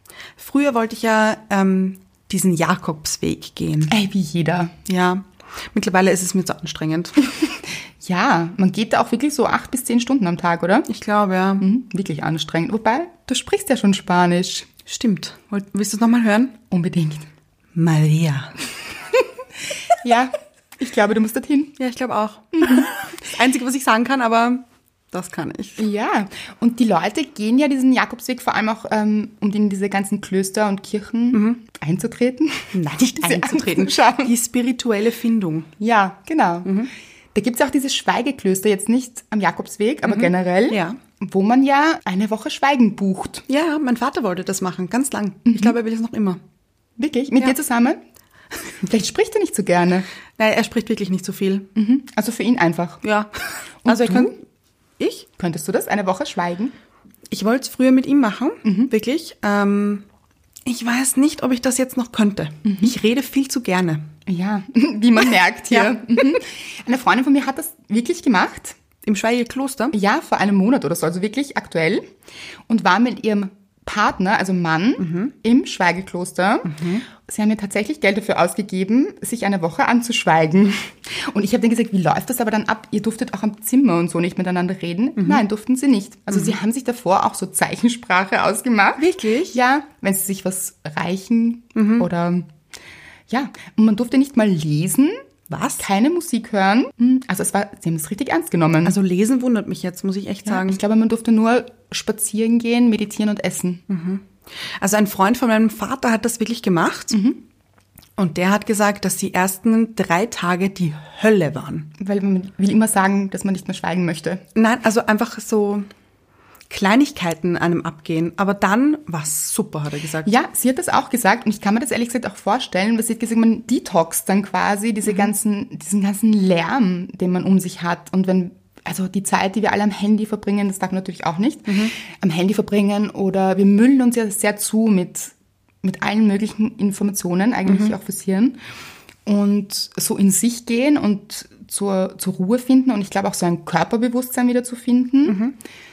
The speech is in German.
Früher wollte ich ja ähm, diesen Jakobsweg gehen. Ey, wie jeder. Ja. Mittlerweile ist es mir zu anstrengend. Ja, man geht da auch wirklich so acht bis zehn Stunden am Tag, oder? Ich glaube, ja. Mhm, wirklich anstrengend. Wobei, du sprichst ja schon Spanisch. Stimmt. Wollt- Willst du es nochmal hören? Unbedingt. Maria. Ja, ich glaube, du musst dorthin. Ja, ich glaube auch. Das Einzige, was ich sagen kann, aber das kann ich. Ja, und die Leute gehen ja diesen Jakobsweg vor allem auch, ähm, um in diese ganzen Klöster und Kirchen Mhm. einzutreten. Nein, nicht Sie einzutreten. anzuschauen. Die spirituelle Findung. Ja, genau. Mhm. Da gibt's ja auch diese Schweigeklöster, jetzt nicht am Jakobsweg, aber generell, Mhm. Ja. wo man ja eine Woche Schweigen bucht. Ja, mein Vater wollte das machen, ganz lang. Ich glaube, er will es noch immer. Wirklich? Mit Ja. dir zusammen? Vielleicht spricht er nicht so gerne. Nein, er spricht wirklich nicht so viel. Mhm. Also für ihn einfach. Ja. Und also er du? kann. Ich? Könntest du das eine Woche schweigen? Ich wollte es früher mit ihm machen, wirklich. Ähm, ich weiß nicht, ob ich das jetzt noch könnte. Ich rede viel zu gerne. Ja, wie man merkt hier. Ja. Mhm. Eine Freundin von mir hat das wirklich gemacht. Im Schweigekloster? Ja, vor einem Monat oder so, also wirklich aktuell. Und war mit ihrem Partner, also Mann, im Schweigekloster. Sie haben mir tatsächlich Geld dafür ausgegeben, sich eine Woche anzuschweigen. Und ich habe dann gesagt, wie läuft das aber dann ab? Ihr durftet auch am Zimmer und so nicht miteinander reden. Nein, durften sie nicht. Also sie haben sich davor auch so Zeichensprache ausgemacht. Wirklich? Ja, wenn sie sich was reichen oder... Ja, und man durfte nicht mal lesen. Was? Keine Musik hören. Mhm. Also es war, sie haben es richtig ernst genommen. Also lesen wundert mich jetzt, muss ich echt Ja, sagen. Ich glaube, man durfte nur spazieren gehen, meditieren und essen. Also ein Freund von meinem Vater hat das wirklich gemacht. Mhm. Und der hat gesagt, dass die ersten drei Tage die Hölle waren. Weil man will immer sagen, dass man nicht mehr schweigen möchte. Nein, also einfach so Kleinigkeiten einem abgehen. Aber dann war es super, hat er gesagt. Ja, sie hat das auch gesagt und ich kann mir das ehrlich gesagt auch vorstellen, weil sie hat gesagt, man detoxt dann quasi diese ganzen, diesen ganzen Lärm, den man um sich hat. Und wenn, also die Zeit, die wir alle am Handy verbringen, das darf man natürlich auch nicht, am Handy verbringen oder wir müllen uns ja sehr zu mit, mit allen möglichen Informationen, eigentlich auch fürs Hirn. Und so in sich gehen und zur, zur Ruhe finden und ich glaube auch so ein Körperbewusstsein wieder zu finden